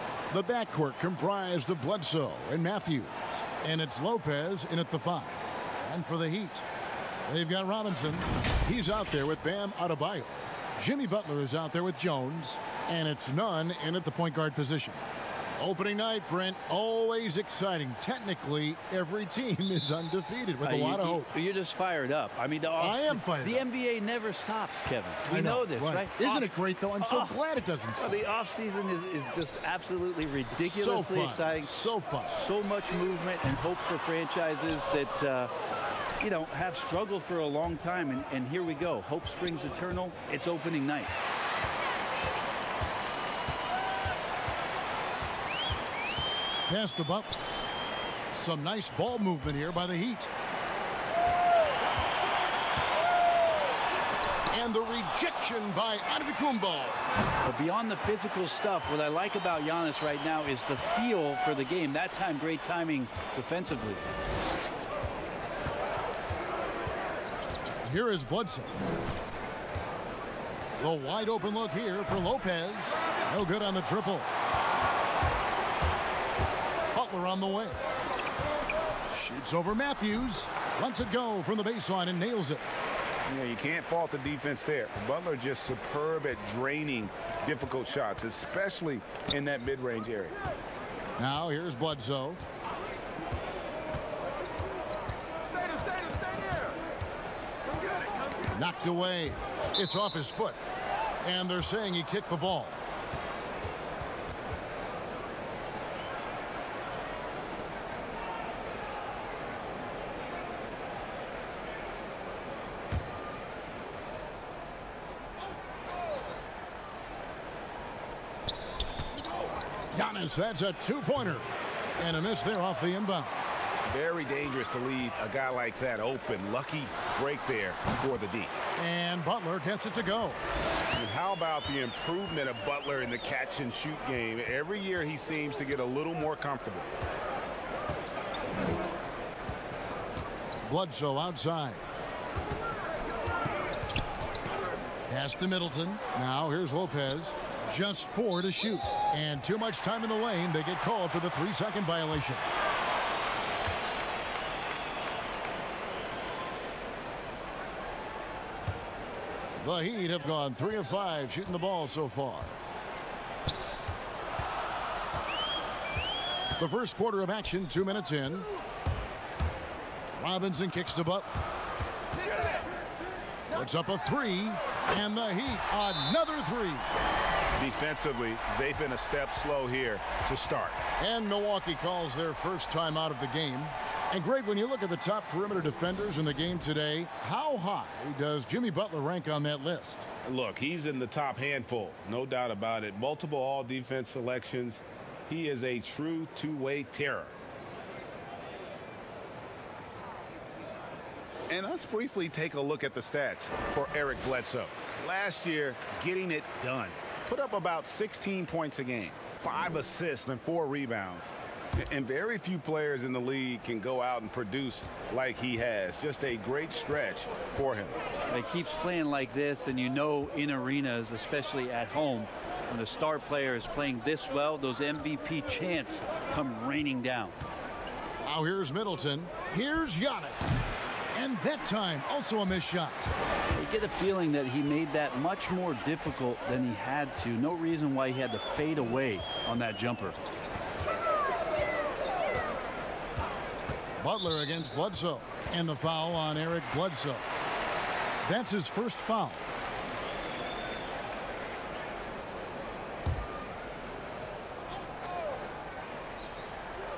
The backcourt comprised of Bledsoe and Matthews. And it's Lopez in at the five. And for the Heat, they've got Robinson. He's out there with Bam Adebayo. Jimmy Butler is out there with Jones. And it's Nunn in at the point guard position. Opening night, Brent, always exciting. Technically, every team is undefeated with a Uh, lot you, of hope. you- You're just fired up. I mean, the off, I am fired The up. NBA never stops, Kevin. We I know, this, right? Isn't Off- it great, though? I'm so Oh. glad it doesn't Well, the offseason is, is just absolutely ridiculously fun. exciting. So fun. So much movement and hope for franchises that, uh, you know, have struggled for a long time. And, and here we go. Hope springs eternal. It's opening night. Pass to Butler. Some nice ball movement here by the Heat. And the rejection by Antetokounmpo. But beyond the physical stuff, what I like about Giannis right now is the feel for the game. That time, great timing defensively. Here is Bledsoe. The wide open look here for Lopez. No good on the triple. Butler on the way. Shoots over Matthews. Lets it go from the baseline and nails it. You know, you can't fault the defense there. Butler just superb at draining difficult shots, especially in that mid-range area. Now here's Bledsoe. Knocked away. It's off his foot. And they're saying he kicked the ball. Giannis, that's a two-pointer. And a miss there off the inbound. Very dangerous to leave a guy like that open. Lucky break there for the D. And Butler gets it to go. And how about the improvement of Butler in the catch and shoot game? Every year he seems to get a little more comfortable. Bledsoe outside. Pass to Middleton. Now here's Lopez. Just four to shoot. And too much time in the lane. They get called for the three-second violation. The Heat have gone three of five shooting the ball so far. The first quarter of action, two minutes in. Robinson kicks to Butler. Puts up a three, and the Heat another three. Defensively, they've been a step slow here to start. And Milwaukee calls their first time out of the game. And Greg, when you look at the top perimeter defenders in the game today, how high does Jimmy Butler rank on that list? Look, he's in the top handful, no doubt about it. Multiple all-defense selections. He is a true two-way terror. And let's briefly take a look at the stats for Eric Bledsoe. Last year, getting it done. Put up about 16 points a game, five assists and four rebounds. And very few players in the league can go out and produce like he has. Just a great stretch for him. It keeps playing like this, and you know in arenas, especially at home, when a star player is playing this well, those MVP chants come raining down. Now here's Middleton. Here's Giannis. And that time, also a missed shot. You get a feeling that he made that much more difficult than he had to. No reason why he had to fade away on that jumper. Butler against Bledsoe. And the foul on Eric Bledsoe. That's his first foul.